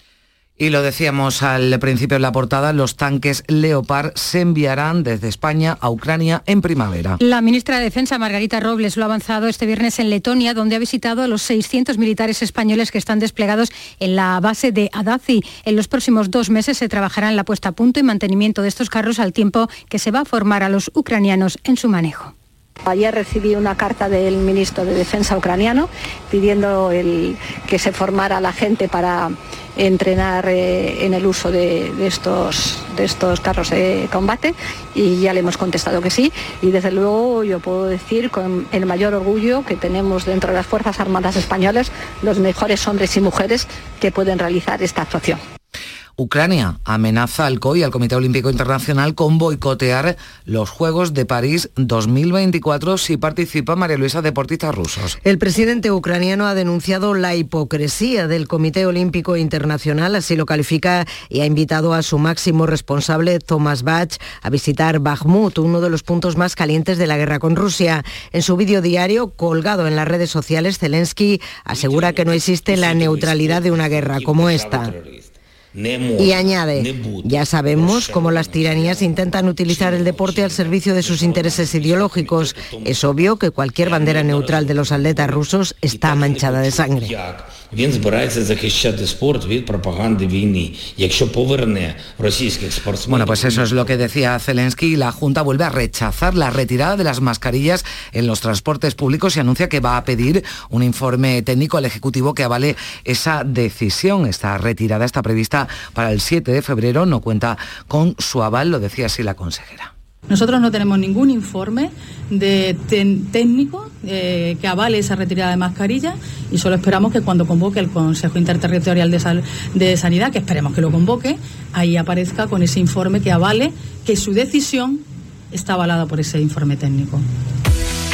Y lo decíamos al principio de la portada, los tanques Leopard se enviarán desde España a Ucrania en primavera. La ministra de Defensa, Margarita Robles, lo ha avanzado este viernes en Letonia, donde ha visitado a los 600 militares españoles que están desplegados en la base de Adazi. En los próximos dos meses se trabajará en la puesta a punto y mantenimiento de estos carros al tiempo que se va a formar a los ucranianos en su manejo. Ayer recibí una carta del ministro de Defensa ucraniano pidiendo el, que se formara la gente para entrenar eh, en el uso de, estos, de estos carros de combate y ya le hemos contestado que sí y desde luego yo puedo decir con el mayor orgullo que tenemos dentro de las Fuerzas Armadas Españolas los mejores hombres y mujeres que pueden realizar esta actuación. Ucrania amenaza al COI, al Comité Olímpico Internacional, con boicotear los Juegos de París 2024 si participa María Luisa deportistas rusos. El presidente ucraniano ha denunciado la hipocresía del Comité Olímpico Internacional, así lo califica, y ha invitado a su máximo responsable, Thomas Bach, a visitar Bakhmut, uno de los puntos más calientes de la guerra con Rusia. En su vídeo diario, colgado en las redes sociales, Zelensky asegura que no existe la neutralidad de una guerra como esta. Y añade, ya sabemos cómo las tiranías intentan utilizar el deporte al servicio de sus intereses ideológicos. Es obvio que cualquier bandera neutral de los atletas rusos está manchada de sangre. Bueno, pues eso es lo que decía Zelensky. La Junta vuelve a rechazar la retirada de las mascarillas en los transportes públicos y anuncia que va a pedir un informe técnico al Ejecutivo que avale esa decisión. Esta retirada está prevista para el 7 de febrero. No cuenta con su aval, lo decía así la consejera. Nosotros no tenemos ningún informe técnico eh, que avale esa retirada de mascarilla y solo esperamos que cuando convoque el Consejo Interterritorial de, de Sanidad, que esperemos que lo convoque, ahí aparezca con ese informe que avale que su decisión está avalada por ese informe técnico.